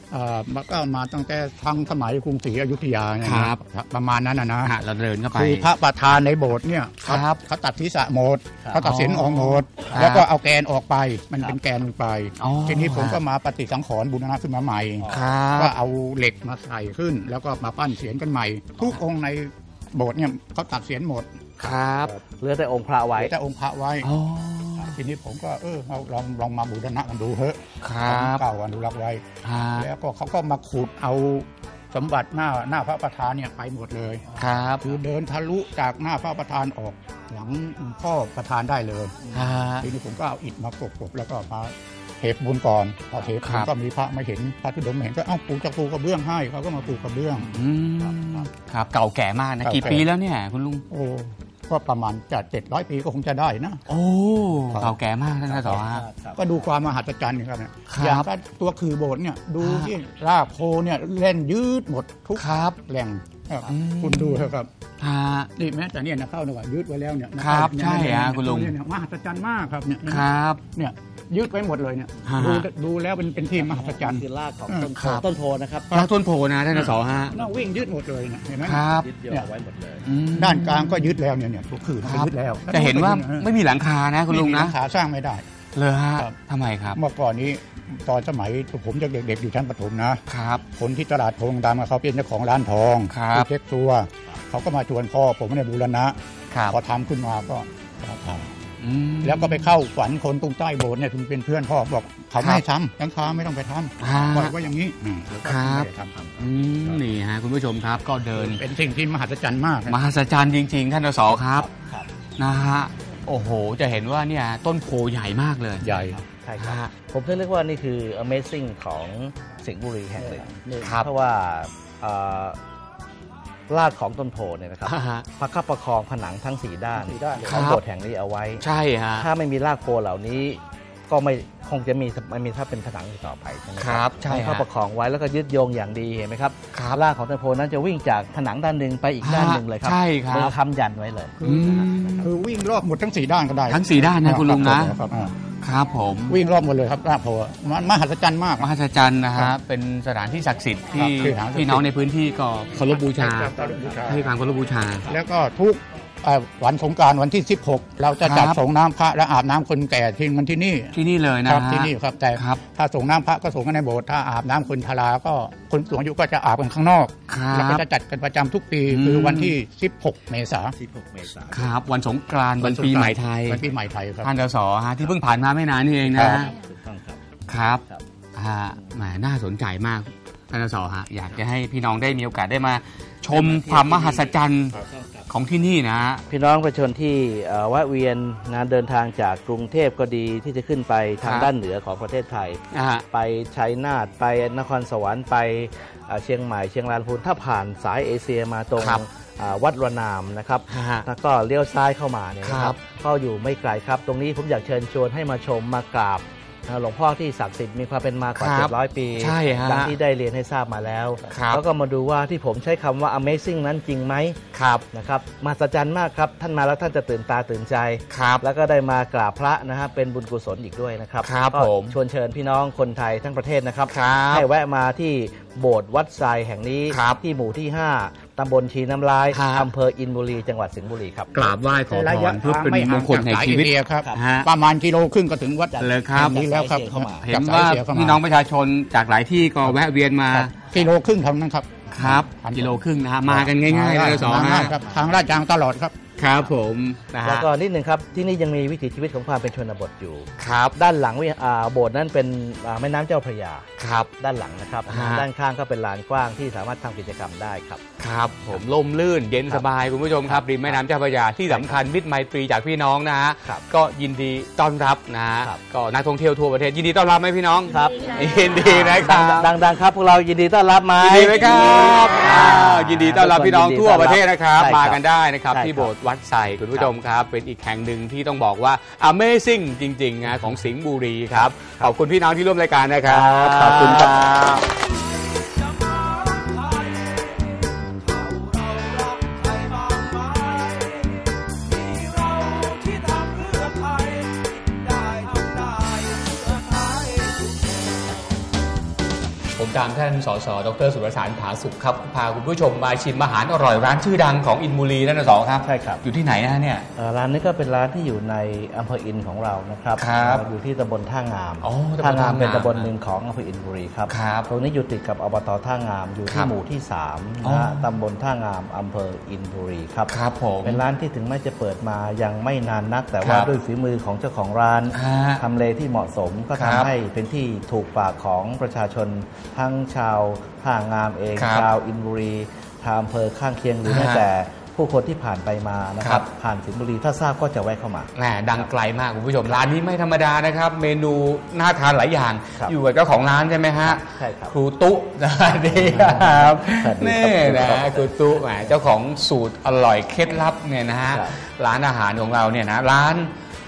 มันก็มาตั้งแต่ทั้งสมัยกรุงศรีอยุธยาเนี่ยนะครับ ประมาณนั้นนะนะฮะเราเดินเข้าไป คือพระประธานในโบสถ์เนี่ยครับเขาตัดศีรษะหมดครับเขาตัดเสียนออกหมดครับแล้วก็เอาแกนออกไปมันเป็นแกนลงไป อ๋อ ทีนี้ผมก็มาปฏิสังขรณ์บุญนาขึ้นมาใหม่ ครับ ก็เอาเหล็กมาใส่ขึ้น แล้วก็มาปั้นเสียนกันใหม่ ทุกองค์ในโบสถ์เนี่ยเขาตัดเสียนหมดครับเหลือแต่องค์พระไว้เหลือแต่องค์พระไว้ อ๋อ ทีนี้ผมก็เออเอาลองลองมาบูรณะกันดูเถอะครับเก่าอนุรักษ์ไว้ฮะแล้วก็เขาก็มาขุดเอาสมบัติหน้าหน้าพระประธานเนี่ยไปหมดเลยครับคือเดินทะลุจากหน้าพระประธานออกหลังพ่อประธานได้เลยฮะทีนี้ผมก็เอาอิฐมากบๆแล้วก็มาเทบุญก่อนพอเทครับุญบก็มีพระมาเห็นพระธุดงค์มาเห็นก็เอ้าปูจะปูกระเบื้องให้เขาก็มาปูกระเบื้องอืมครับเก่าแก่มากนะเก่ากี่แก่ปีแล้วเนี่ยคุณลุงโอ้ ก็ประมาณจะเจ็ดร้อยปีก็คงจะได้นะ โอ้ครับเก่าแก่มากท่านสสฮะก็ดูความมหัศจรรย์ครับเนี่ยครับอย่างก็ตัวคือโบสถ์เนี่ยดูฮะที่รากโพเนี่ยเล่นยืดหมดทุกครับแหล่งครับอืมคุณดูเถอะครับฮะนี่แม้แต่เนี่ยนะเข้าเนี่ยว่ายืดไว้แล้วเนี่ยนะครับเนี่ยใช่เนี่ยฮะเนี่ยคุณลุงเนี่ยมหัศจรรย์มากครับเนี่ยครับเนี่ย ยืดไว้หมดเลยเนี่ยฮะ ดูดูแล้วเป็นเป็นที่มหัศจรรย์คือรากของต้นครัโพบต้นโพนะครับรักต้นโพนะท่านสสฮะน่าวิ่งยืดหมดเลยเนี่ยเห็นไหมครับยึดโยงไว้หมดเลยอืม ด้านกลางก็ยึดแล้วเนี่ยเนี่ยทุกคืนคก็รับ ยึดแล้วจะเห็นว่าไม่มีหลังคานะคุณลุงไม่มีหนะลังขาสร้างไม่ได้ เลยฮะครับ ทำไมครับเมื่อก่อนนี้ตอนสมัยผมยังเด็กๆอยู่ชั้นประถมนะ ครับ คนที่ตลาดทองดำอะเขาเป็นเจ้าของร้านทองครับที่เช็คตัว เขาก็มาชวนพ่อผมในยบูรณะ ครับ พอทำขึ้นมาก็ก็ทอืมำ แล้วก็ไปเข้าฝันคนตรงใต้โบสถ์เนี่ยถึงเป็นเพื่อนพ่อบอกเขาไม่ให้ทำยังค้าไม่ต้องไปทฮะำปล่อยไว้อย่างนี้อืมแล้วก็ครับไม่ได้ทำอืมนี่ฮะคุณผู้ชมครับก็เดินเป็นสิ่งที่มหัศจรรย์มากนะมหัศจรรย์จริง ๆ ท่านสสครับครับนะฮะโอ้โห จะเห็นว่าเนี่ยต้นโพใหญ่มากเลยใหญ่ใช่ครับฮะผมถึงเรียกว่านี่คือ Amazing ของสิงห์บุรีแห่งหนึ่งครับเพราะว่า เอ่อรากของต้นโพเนี่ยนะครับฮะประคับประคองผนังทั้งสี่ด้านสี่ด้านของครับ โบสถ์แห่งนี้เอาไว้ ใช่ฮะถ้าไม่มีรากโพเหล่านี้ก็ไม่คงจะมีไม่มีถ้าเป็นผนังอีกต่อไปใช่ไหมครับใช่ให้เขาฮะประคองไว้แล้วก็ยึดโยงอย่างดีเห็นไหมครับครับล่างของต้นโพนั้นจะวิ่งจากผนังด้านหนึ่งไปอีกด้านหนึ่งเลยครับใช่ครับมือคำยันไว้เลย อืมคือวิ่งรอบหมดทั้งสี่ด้านก็ได้ทั้งสี่ด้านนะคุณลุงนะ ครับอ่า ครับผมวิ่งรอบหมดเลยครับรากโพมันมหัศจรรย์มาก มหัศจรรย์นะครัฮะบเป็นสถานที่ศักดิ์สิทธิ์ที่ครับคือสถานศักดิ์สิทธิ์พี่น้องในพื้นที่ก็เคารพบูชา ครับเคารพบูชาให้ความเคารพบูชา แล้วก็ทุกเอ่อ วันสงกรารวันที่ 16 เราจะจัดครับส่งน้ำพระและอาบน้ำคนแก่ทิ้งมันที่นี่ที่นี่เลยนะครับฮะ ที่นี่ครับแต่ครับ ถ้าส่งน้ำพระก็ส่งกันในโบสถ์ถ้าอาบน้ำคนชราก็คนสูงอายุก็จะอาบกันข้างนอกครัแล้วก็บจะจัดกันประจำทุกปีอืมคือวันที่ 16 เมษายน16 เมษายน ครับ วันสงกรานต์วันปีใหม่ไทยวันปีใหม่ไทยครับ ท่านดสฮะที่เพิ่งผ่านมาไม่นานนี่เองนะครัฮะ บ ถูกต้องครับ ครับครับ ฮะแหมน่าสนใจมากท่านดสฮะอยากจะให้พี่น้องได้มีโอกาสได้มา ชมความมหัศจรรย์ ของที่นี่นะฮะพี่น้องประชาชนที่เอ่อแวะเวียนงานเดินทางจากกรุงเทพก็ดีที่จะขึ้นไปทางครับด้านเหนือของประเทศไทยอ่าไปชัยนาทไปนครสวรรค์ไปเอ่อเชียงใหม่เชียงรายลำพูนถ้าผ่านสายเอเชียมาตรงครับอ่าวัดระนามนะครับฮะแล้วก็เลี้ยวซ้ายเข้ามาเนี่ยนะคครัรับบก็อยู่ไม่ไกลครับ ตรงนี้ผมอยากเชิญชวนให้มาชมมากราบนะ หลวงพ่อที่ศักดิ์สิทธิ์มีความเป็นมากว่าครับ700 ปีใช่ฮะดังที่ได้เรียนให้ทราบมาแล้วครับ แล้วก็มาดูว่าที่ผมใช้คำว่า amazing นั้นจริงไหมครับ นะครับมหัศจรรย์มากครับ ท่านมาแล้วท่านจะตื่นตาตื่นใจ ครับ แล้วก็ได้มากราบพระนะฮะเป็นบุญกุศลอีกด้วยนะครับครับก็ผมชวนเชิญพี่น้องคนไทยทั้งประเทศนะครับ ครับ ให้แวะมาที่โบสถ์วัดทรายแห่งนี้ครับที่หมู่ที่ 5ตำบลชีน้ำลายครับอำเภออินบุรี จังหวัดสิงห์บุรีครับกราบไหว้ขอระพยะรเพื่อทางเป็นไม่มห่างงคลจากแห่งสายชีเอวิตเชียครับฮะประมาณกิโลครึ่งก็ถึงวัดเลยครับนี้แล้วครับเข้ามาเห็นว่าพี่น้องประชาชนจากหลายที่ก็แวะเวียนมากิโลครึ่งเท่านั้นครับครับกิโลครึ่งนะฮะมากันง่ายๆเลยสองมาฮะง่ายครับทางลาดยางตลอดครับ ครับผมนะแล้วฮะก็นิดหนึ่งครับที่นี่ยังมีวิถีชีวิตของความเป็นชนบทอยู่ ครับด้านหลังวิอ่าโบสถ์นั้นเป็นอ่าแม่น้ำเจ้าพระยา ครับ ด้านหลังนะครับ ฮะ ด้านข้างก็เป็นลานกว้างที่สามารถทำกิจกรรมได้ครับ ครับผมล่มลื่นเย็นครับสบายคุณผู้ชมครับริมแม่น้ำเจ้าพระยาที่สำคัญมิตรไมตรีจากพี่น้องนะฮะครับก็ยินดีต้อนรับนะฮะครับ ก็นักท่องเที่ยวทั่วประเทศยินดีต้อนรับไหมพี่น้องครับยินดีนะครับ ดังๆครับ พวกเรายินดีต้อนรับไหม ยินดีไหมครับอ่ายินดีต้อนรับพี่น้องทั่วประเทศนะครับ ใช่ครับมากันได้นะครับ ใช่ครับที่โบสถ์วัดไซคุณผู้ชมครับ เป็นอีกแห่งหนึ่งที่ต้องบอกว่า Amazing จริงๆนะของสิงห์บุรีครับ ขอบคุณพี่น้องที่ร่วมรายการนะครับ ขอบคุณครับ ผมตามท่านสสดรสุรสารผาสุขครับ พาคุณผู้ชมมาชิมอาหารอร่อยร้านชื่อดังของอินบุรีนั่นนะสองครับใช่ครับ อยู่ที่ไหนนะฮะเนี่ย เอ่อร้านนี้ก็เป็นร้านที่อยู่ในอำเภออินของเรานะครับครับเอ่ออยู่ที่ตำบลท่างามอ๋อตำบลท่างามเป็นท่างามตำบลหนึ่งของอำเภออินบุรีครับครับตรงนี้อยู่ติดกับอบตท่างามอยู่ครัที่บหมู่ที่3อ๋อ นะฮะตำบลท่างามอำเภออินบุรีครับ ครับผม เป็นร้านที่ถึงแม้จะเปิดมายังไม่นานนัก แต่คว่ารับด้วยฝีมือของเจ้าของร้านฮะทำเลที่เหมาะสมก็ครัทำบให้เป็นที่ถูกปากของประชาชนทั้งชาวท่างามเอง ครับชาวอินบุรีชาวอำเภอข้างเคียงหรือแม้ฮะ แต่ผู้คนที่ผ่านไปมานะคครัรับบผ่านสิงห์บุรีถ้าทราบก็จะแวะเข้ามา แหมดังไกลมากคุณผู้ชมร้านนี้ไม่ธรรมดานะครับ เมนูน่าทานหลายอย่าง ครับอยู่กับเจ้าของร้านใช่ไหมฮะใช่ครับครูตุ๊สวัสดีครับสวัสดีนี่ครับนะครูตุ๊แหมเจ้าของสูตรอร่อยเคล็ดลับเนี่ยนะฮะครับ ร้านอาหารของเราเนี่ยนะร้าน